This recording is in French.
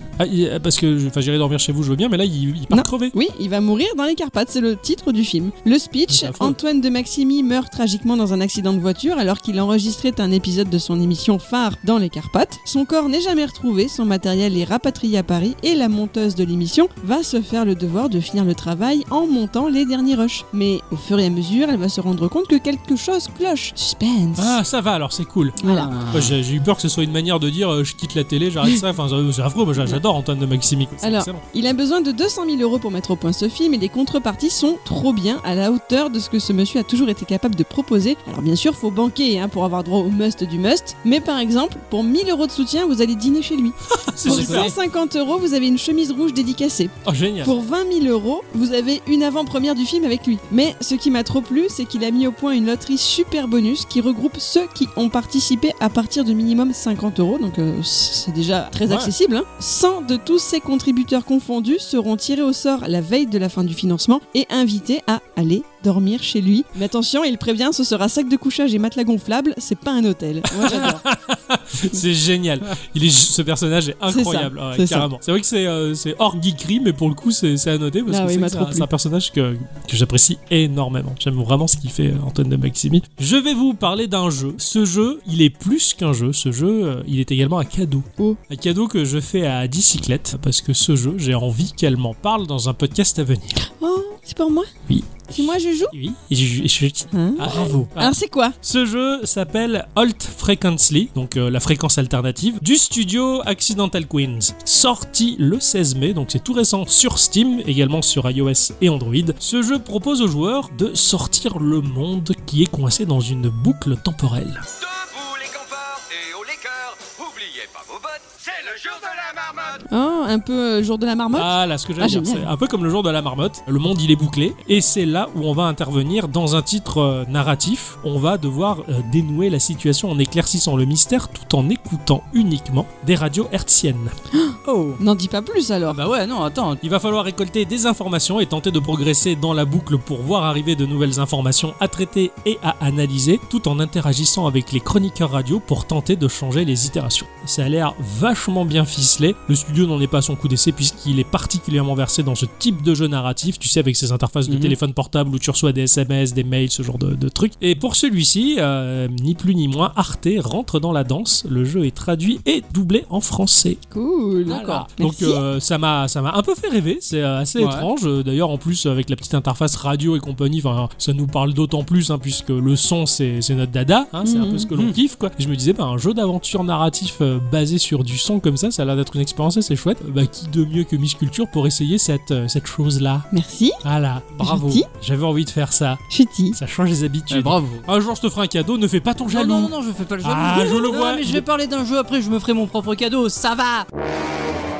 Ah, il- euh, parce que je- enfin, j'irai dormir chez vous, je veux bien, mais là, il, il part Non. crever. Oui, il va mourir dans les Carpates, c'est le titre du film. Le speech, C'est affreux. Antoine de Maximi meurt tragiquement dans un accident de voiture alors qu'il enregistrait un épisode de son émission phare dans les Carpates. Son corps n'est jamais retrouvé, son matériel est rapatrié à Paris et la monteuse de l'émission va se faire le devoir de finir le travail en montant les derniers rushs. Mais au fur et à mesure, elle va se rendre compte que quelque chose cloche. Suspense. Ah, ça va alors, c'est cool. Voilà. Moi, Ah, J'ai j'ai eu peur que ce soit une manière de dire euh, je quitte la télé, j'arrête ça. Enfin, c'est- c'est affreux, moi, j'a- j'adore Antoine de Maximi. quoi, c'est Alors, excellent. Il a besoin de 200 000 euros pour mettre au point ce film et les contreparties sont trop bien à la hauteur de ce que ce monsieur a toujours été capable de proposer. Alors bien sûr, faut banquer hein, pour avoir droit au must du must, mais par exemple, pour 1000 euros de soutien, vous allez dîner chez lui. C'est Pour super. 150 euros, vous avez une chemise rouge dédicacée. Oh, génial. Pour 20 000 euros, vous avez une avant-première du film avec lui. Mais ce qui m'a trop plu, c'est qu'il a mis au point une loterie super bonus qui regroupe ceux qui ont participé à partir de minimum 50 euros, donc euh, c'est déjà très Ouais. accessible. Hein. 100 de tous ces contributeurs confondus seront tirés au sort la veille de la fin du financement et invités à aller dormir chez lui. Mais attention, il prévient, ce sera sac de couchage et matelas gonflable, c'est pas un hôtel. Moi j'adore. C'est génial. Il est, ju- ce personnage est ça, incroyable, Ah ouais, c'est ça. carrément. C'est vrai que c'est euh, c'est hors geekery, mais pour le coup, c'est c'est à noter parce Ah que oui, c'est il m'a que c'est trop un- plu. c'est un, personnage que, que j'apprécie énormément. J'aime vraiment ce qu'il fait, euh, Antoine de Maximi. Je vais vous parler d'un jeu. Ce jeu, il est plus qu'un jeu. Ce jeu, euh, il est également un cadeau. Oh. Un cadeau que je fais à Dicyclette parce que ce jeu, j'ai envie qu'elle m'en parle dans un podcast à venir. oh, c'est pour moi Oui. C'est moi je joue Oui, et je- et je- Hein Ah, bravo. Ah, Alors c'est quoi ce jeu s'appelle Alt Frequently, donc euh, la fréquence alternative, du studio Accidental Queens. Sorti le 16 mai, donc c'est tout récent sur Steam, également sur iOS et Android. Ce jeu propose aux joueurs de sortir le monde qui est coincé dans une boucle temporelle. Debout les campeurs et haut les cœurs, oubliez N'oubliez pas vos bottes, c'est le jour de la marmotte Oh, un peu euh, jour de la marmotte. Ah là, ce que j'allais Ah, dire, génial. c'est un peu comme le jour de la marmotte, le monde il est bouclé, et c'est là où on va intervenir dans un titre euh, narratif. On va devoir euh, dénouer la situation en éclaircissant le mystère tout en écoutant uniquement des radios hertziennes. Oh N'en dis pas plus Ah alors. bah ouais, non, attends. Hein, Il va falloir récolter des informations et tenter de progresser dans la boucle pour voir arriver de nouvelles informations à traiter et à analyser, tout en interagissant avec les chroniqueurs radio pour tenter de changer les itérations. Ça a l'air vachement bien ficelé. Le studio n'en est pas à son coup d'essai puisqu'il est particulièrement versé dans ce type de jeu narratif, tu sais, avec ses interfaces de Mhm. téléphone portable où tu reçois des SMS, des mails, ce genre de, de trucs. Et pour celui-ci, euh, ni plus ni moins, Arte rentre dans la danse. Le jeu est traduit et doublé en français. Cool. D'accord. Donc Merci. euh, ça m'a ça m'a un peu fait rêver, c'est euh, assez Ouais. étrange. Euh, D'ailleurs en plus avec la petite interface radio et compagnie, enfin, ça nous parle d'autant plus hein, puisque le son c'est c'est notre dada, hein, c'est un peu Mhm. ce que l'on Mhm. kiffe quoi. Et je me disais bah, un jeu d'aventure narratif euh, basé sur du son comme ça, ça a l'air d'être une expérience assez chouette. Euh, Bah, qui de mieux que Miss Culture pour essayer cette euh, cette chose là. Merci, Voilà, bravo. Gentil. J'avais envie de faire ça. Chetty. Ça change les Eh, habitudes. bravo. un jour je te ferai un cadeau, ne fais pas ton Non, jaloux. non, non, non, je fais pas le jeu. Ah, je le Non, vois. mais je vais parler d'un jeu après, je me ferai mon propre cadeau, ça va